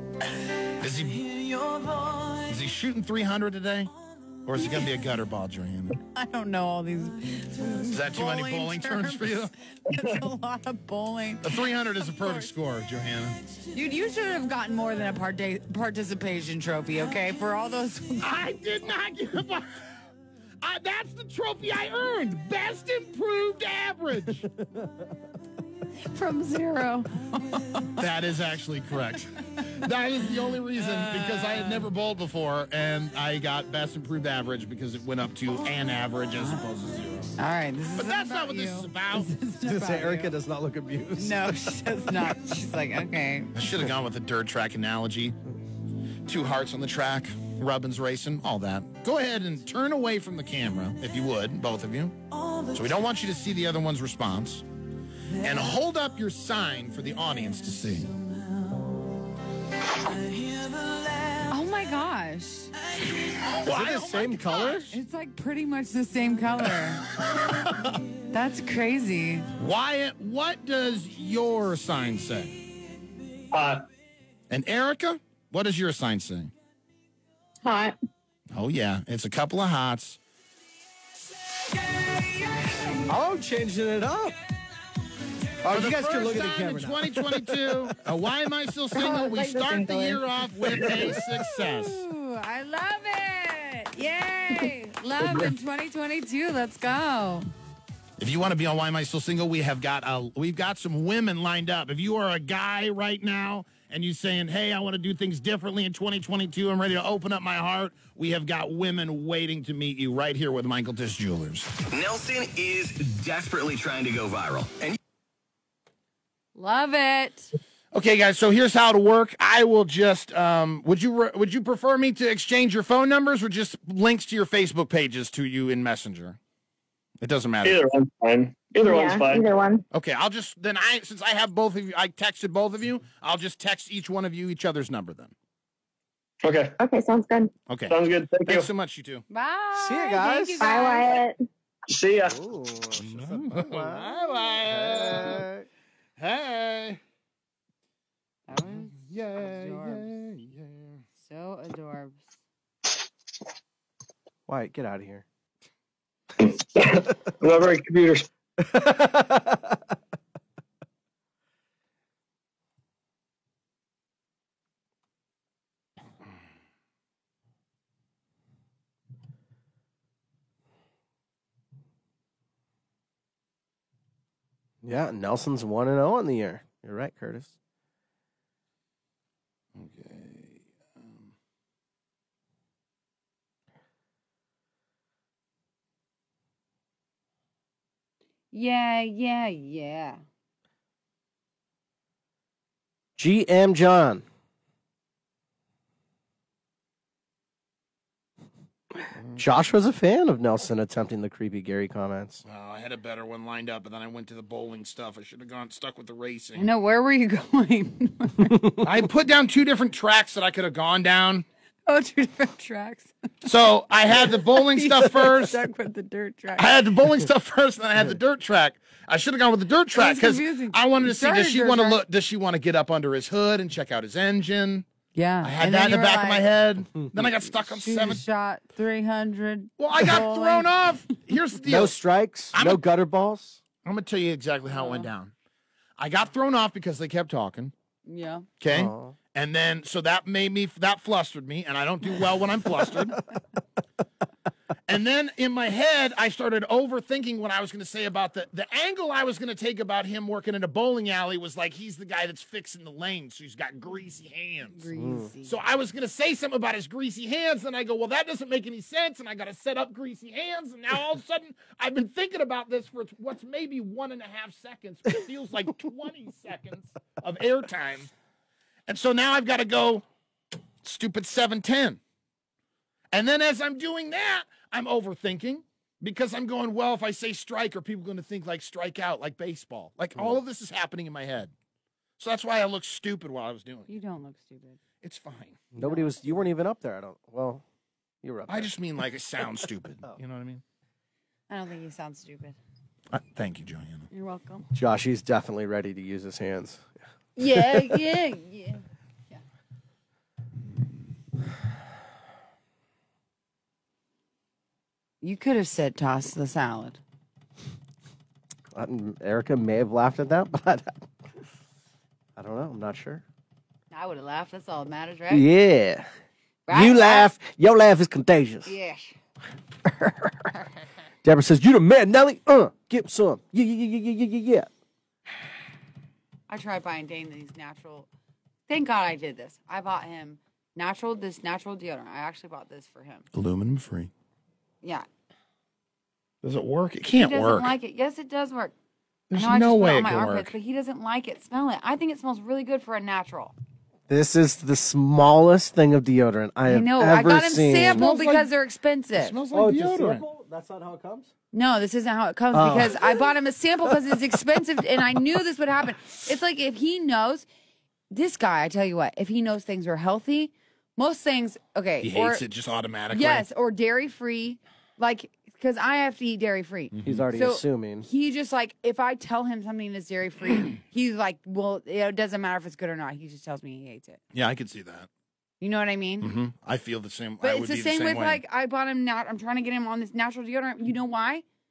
Is he is he shooting three hundred today, or is he going to be a gutter ball, Johanna? I don't know all these. Is that too many bowling terms for you? That's a lot of bowling. A 300 is a perfect score, Johanna. Dude, you should have gotten more than a parta- participation trophy, okay? For all those. I did not give up. I, that's the trophy I earned. Best improved average. From zero. that is actually correct. That is the only reason because I had never bowled before and I got best improved average because it went up to an average as opposed to zero. All right. This But isn't that's about not what you. this is about. This To isn't say about Erica you. does not look abused. No, she does not. She's like, okay. I should have gone with the dirt track analogy. Two hearts on the track, Rubbins racing, all that. Go ahead and turn away from the camera, if you would, both of you. So we don't want you to see the other one's response. And hold up your sign for the audience to see. Oh my gosh. Why? Oh The same color? It's like pretty much the same color. That's crazy. Wyatt, what does your sign say? Uh, Hot. And Erica, what does your sign say? Hot. Oh, yeah, it's a couple of hots. Oh, changing it up. Oh, For you the guys first can look at the time camera in now. 2022, uh, why am I still single? We like the start the single. year off with a success. Ooh, I love it. Yay. Love in 2022. Let's go. If you want to be on Why Am I Still Single, we have got a we've got some women lined up. If you are a guy right now and you saying, "Hey, I want to do things differently in 2022. I'm ready to open up my heart." We have got women waiting to meet you right here with Michael Tish Jewelers. Nelson is desperately trying to go viral, and Love it. Okay, guys. So here's how to work. I will just um, would you re- would you prefer me to exchange your phone numbers or just links to your Facebook pages to you in Messenger? It doesn't matter. Either one's fine. Either one's yeah, fine. either one. Okay, I'll just then I since I have both of you, I texted both of you. I'll just text each one of you each other's number then. Okay. Okay, sounds good. Okay. Sounds good. Thank you. Thanks so much, you two. Bye. See ya, Thank guys. you, Bye, Wyatt. See ya. Ooh, she said, Bye, Wyatt. "Bye." Hey. That was Yeah, yeah, Adorbs. yeah. so adorbs. Wyatt, get out of here. I love our computers. yeah, Nelson's 1 and 0 in the year. You're right, Curtis. Okay. um, Yeah, yeah, yeah. GM John. Josh was a fan of Nelson attempting the creepy Gary comments. Well, I had a better one lined up, but then I went to the bowling stuff. I should have gone stuck with the I racing. know. Where were you going? I put down two different tracks that I could have gone down. oh, two different tracks. So I had the bowling stuff first. I Stuck with the dirt track. had the bowling stuff first, and then I had the dirt track. I should have gone with the dirt track That's because confusing. I wanted You to see does started she dirt want to track. look? Does she want to get up under his hood and check out his engine? yeah. I had And that then in you the were back of like, my head. Then I got stuck on "Shoot, seven. shot 300. Well, I got bowling." thrown off. Here's the deal. No strikes, I'm no a- gutter balls. I'm gonna tell you exactly how it Uh-huh. went down. I got thrown off because they kept talking. Yeah. Okay. Aw. And then so that made me that flustered me, and I don't do well when I'm flustered. and then in my head, I started overthinking what I was gonna say about the the angle I was gonna take about him working in a bowling alley was like he's the guy that's fixing the lane, so he's got greasy hands. Greasy. So I was gonna say something about his greasy hands, and I go, well, that doesn't make any sense, and I gotta set up greasy hands, and now all of a sudden I've been thinking about this for what's maybe one and a half seconds, but it feels like 20 seconds of airtime. And so now I've got to go stupid 710. And then as I'm doing that, I'm overthinking because I'm going, well, if I say strike, are people going to think like strike out, like baseball? Like all of this is happening in my head. So that's why I looked stupid while I was doing it. You don't look stupid. It's fine. Nobody was. You weren't even up there. I don't. Well, you were up. I there. just mean like it sounds stupid. You know what I mean? I don't think you sound stupid. Uh, thank you, Joanna. You're welcome. Josh, he's definitely ready to use his hands. Yeah, yeah, yeah. You could have said toss the salad. Um, Erica may have laughed at that, but I don't know. I'm not sure. I would have laughed. That's all that matters, right? Yeah. Right, you right? laugh. Your laugh is contagious. Yeah. Deborah says, You the man, Nelly. Uh, get some. Yeah, yeah, yeah, yeah, yeah, yeah, yeah. I tried buying Dane these natural. Thank God I did this. I bought him natural this natural deodorant. I actually bought this for him. Aluminum free. Yeah. Does it work? It He can't doesn't work. like it. Yes, it does work. There's I know I no just put way it it on my can armpits, work. but he doesn't like it. Smell it. I think it smells really good for a natural. This is the smallest thing of deodorant I I have know. I ever got him seen. sample Smells like- because they're expensive. smells like deodorant. That's not how it comes? No, this isn't how it comes Oh. because I bought him a sample because it's expensive and I knew this would happen. It's like if he knows this guy, I tell you what, if he knows things are healthy, most things okay. He or, hates it just automatically. Yes, or dairy free. Like because I have to eat dairy free. Mm-hmm. He's already So- assuming. He just like if I tell him something that's dairy free, he's like, well, it doesn't matter if it's good or not. He just tells me he hates it. Yeah, I could see that. You know what I mean? hmm I feel the same. I But would it's the be same, with way. like I bought him now. I'm trying to get him on this natural deodorant. You know why?